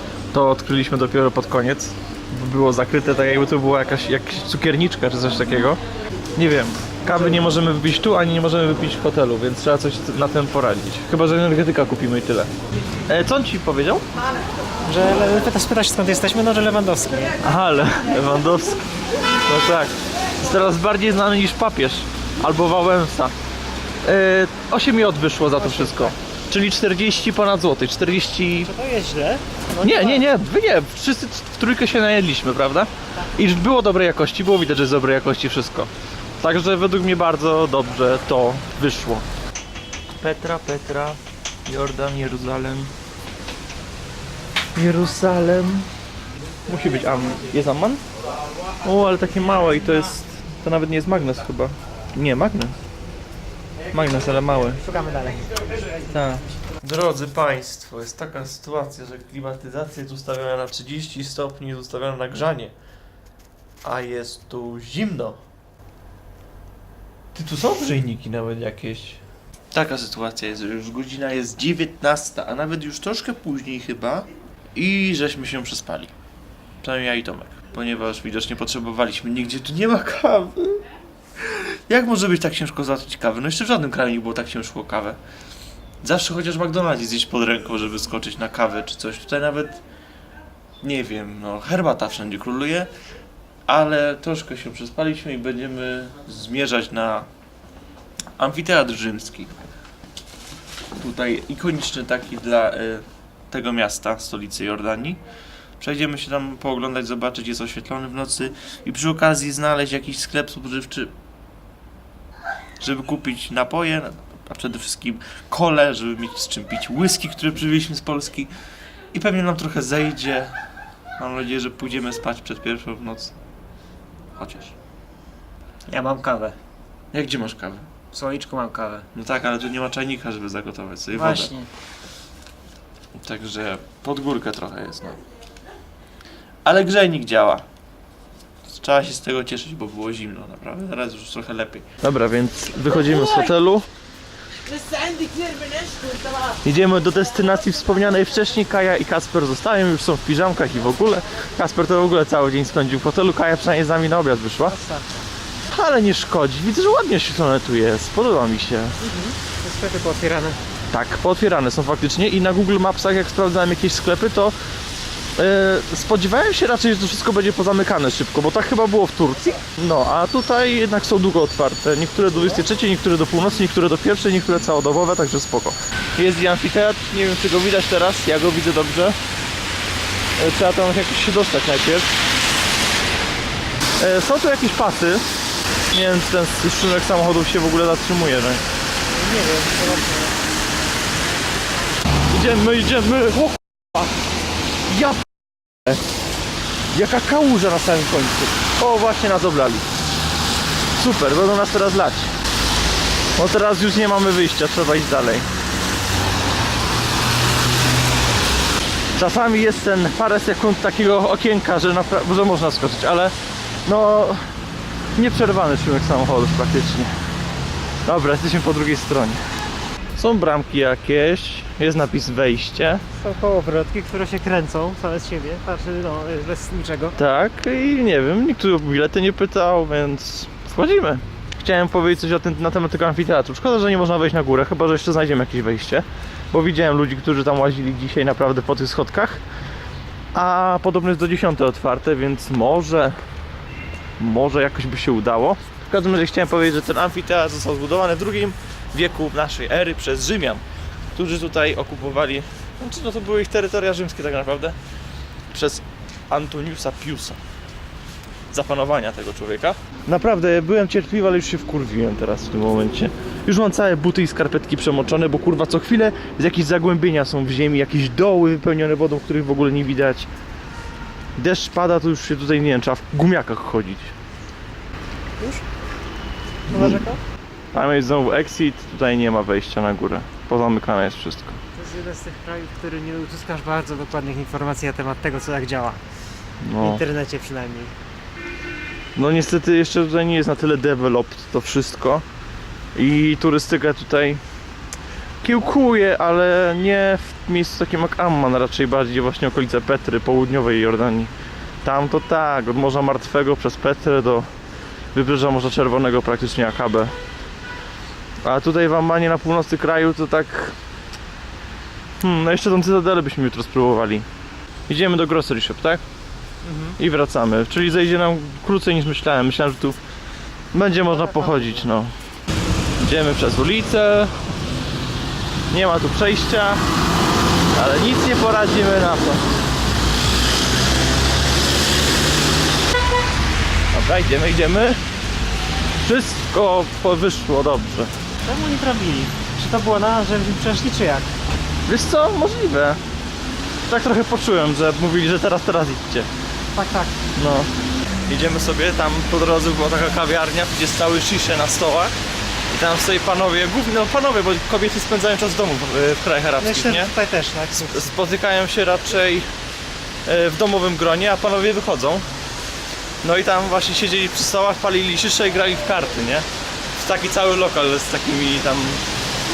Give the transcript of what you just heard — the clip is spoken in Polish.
To odkryliśmy dopiero pod koniec. Było zakryte tak jakby to była jakaś, jakaś cukierniczka czy coś takiego. Nie wiem. Kawy nie możemy wypić tu, ani nie możemy wypić w hotelu, więc trzeba coś na tym poradzić. Chyba, że energetyka kupimy i tyle. E, co on ci powiedział? Że pytasz, pytasz skąd jesteśmy? No, że Lewandowski. Aha, ale Lewandowski. No tak. Jest teraz bardziej znany niż papież. Albo Wałęsa. Yy, 8 jod wyszło za to wszystko. Czyli 40 ponad złotych. 40... To jest źle. No, Nie, nie, nie, wy nie. Wszyscy w trójkę się najedliśmy, prawda? I było dobrej jakości, było widać, że jest dobrej jakości wszystko. Także według mnie bardzo dobrze to wyszło. Petra, Petra, Jordan, Jeruzalem. Jeruzalem. Musi być Am. Jest Amman? O, ale takie małe i to jest... To nawet nie jest magnes chyba. Nie, magnes. Magnes, ale mały. Szukamy dalej. Tak. Drodzy Państwo, jest taka sytuacja, że klimatyzacja jest ustawiona na 30 stopni, jest ustawiona na grzanie. A jest tu zimno. Ty tu są grzejniki nawet jakieś. Taka sytuacja jest, że już godzina jest 19, a nawet już troszkę później chyba. I żeśmy się przespali. Przynajmniej ja i Tomek. Ponieważ widocznie potrzebowaliśmy. Nigdzie tu nie ma kawy. Jak może być tak ciężko załatwić kawę? No jeszcze w żadnym kraju nie było tak ciężko kawę. Zawsze chociaż jest gdzieś pod ręką, żeby skoczyć na kawę czy coś. Tutaj nawet nie wiem, no herbata wszędzie króluje, ale troszkę się przespaliśmy i będziemy zmierzać na amfiteatr rzymski. Tutaj ikoniczny taki dla y, tego miasta, stolicy Jordanii. Przejdziemy się tam pooglądać, zobaczyć, jest oświetlony w nocy i przy okazji znaleźć jakiś sklep spożywczy, żeby kupić napoje, a przede wszystkim kole, żeby mieć z czym pić whisky, które przywieźliśmy z Polski i pewnie nam trochę zejdzie. Mam nadzieję, że pójdziemy spać przed pierwszą w nocy. Chociaż. Ja mam kawę. Jak gdzie masz kawę? W słoiczku mam kawę. No tak, ale tu nie ma czajnika, żeby zagotować sobie wodę. Właśnie. Także pod górkę trochę jest, no. Ale grzejnik działa. Trzeba się z tego cieszyć, bo było zimno, naprawdę. Teraz już trochę lepiej. Dobra, więc wychodzimy z hotelu. Idziemy do destynacji wspomnianej wcześniej. Kaja i Kasper zostają, już są w piżamkach i w ogóle. Kasper to w ogóle cały dzień spędził w hotelu. Kaja przynajmniej z nami na obiad wyszła. Ale nie szkodzi. Widzę, że ładnie oświetlone tu jest. Podoba mi się. Te sklepy pootwierane. Tak, pootwierane są faktycznie i na Google Mapsach jak sprawdzałem jakieś sklepy, to spodziewałem się raczej, że to wszystko będzie pozamykane szybko, bo tak chyba było w Turcji. No, a tutaj jednak są długo otwarte. Niektóre do 23, niektóre do północy, niektóre do pierwszej, niektóre całodobowe, także spoko. Jest i amfiteatr, nie wiem czy go widać teraz, ja go widzę dobrze. E, Trzeba tam jakoś się dostać najpierw. E, Są tu jakieś pasy, nie wiem czy ten szynek samochodów się w ogóle zatrzymuje, że... Nie wiem, zobaczmy. Idziemy, idziemy! O! Ja. Jaka kałuża na samym końcu. O, właśnie nas oblali. Super, będą nas teraz lać. No teraz już nie mamy wyjścia, trzeba iść dalej. Czasami jest ten parę sekund takiego okienka, że, że można skoczyć, ale no nieprzerwany szymek samochodów praktycznie. Dobra, jesteśmy po drugiej stronie. Są bramki jakieś, jest napis wejście. Są kołowrotki, które się kręcą same z siebie. Znaczy, no, bez niczego. Tak, i nie wiem, nikt tu o bilety nie pytał, więc wchodzimy. Chciałem powiedzieć coś o tym, na temat tego amfiteatru. Szkoda, że nie można wejść na górę, chyba że jeszcze znajdziemy jakieś wejście. Bo widziałem ludzi, którzy tam łazili dzisiaj naprawdę po tych schodkach. A podobno jest do 10 otwarte, więc może, może jakoś by się udało. W każdym razie chciałem powiedzieć, że ten amfiteatr został zbudowany w II wieku naszej ery przez Rzymian, którzy tutaj okupowali, znaczy no to były ich terytoria rzymskie tak naprawdę, przez Antoniusa Piusa. Zapanowania tego człowieka. Naprawdę, byłem cierpliwy, ale już się wkurwiłem teraz w tym momencie. Już mam całe buty i skarpetki przemoczone, bo kurwa co chwilę z jakieś zagłębienia są w ziemi, jakieś doły wypełnione wodą, których w ogóle nie widać. Deszcz pada, to już się tutaj, nie wiem, trzeba w gumiakach chodzić. No narzeka? Tam jest znowu exit, tutaj nie ma wejścia na górę. Pozamykane jest wszystko. To jest jeden z tych krajów, w którym nie uzyskasz bardzo dokładnych informacji na temat tego, co jak działa. W No. internecie przynajmniej. No niestety jeszcze tutaj nie jest na tyle developed to wszystko i turystyka tutaj kiełkuje, ale nie w miejscu takim jak Amman, raczej bardziej właśnie okolice Petry, południowej Jordanii. Tam to tak, od Morza Martwego przez Petrę do wybrzeża Morza Czerwonego praktycznie Akabe. A tutaj w Ammanie na północy kraju to tak... Hmm, no jeszcze tą cytadelę byśmy jutro spróbowali. Idziemy do grocery shop, tak? i wracamy. Czyli zejdzie nam krócej niż myślałem. Myślałem, że tu będzie można pochodzić, no. Idziemy przez ulicę. Nie ma tu przejścia, ale nic nie poradzimy na to. Dobra, idziemy, idziemy. Wszystko wyszło dobrze. Czemu nie trafili? Czy to było na nas, że przeszli, czy jak? Wiesz co? Możliwe. Tak trochę poczułem, że mówili, że teraz, teraz idźcie. Tak, tak. No. Idziemy sobie, tam po drodze była taka kawiarnia, gdzie stały szisze na stołach. I tam sobie panowie, głównie no panowie, bo kobiety spędzają czas w domu w, w krajach arabskich, Myślę, nie? że tutaj też, tak? Spotykają się raczej e, w domowym gronie, a panowie wychodzą. No i tam właśnie siedzieli przy stołach, palili szysze i grali w karty, nie? Taki cały lokal z takimi tam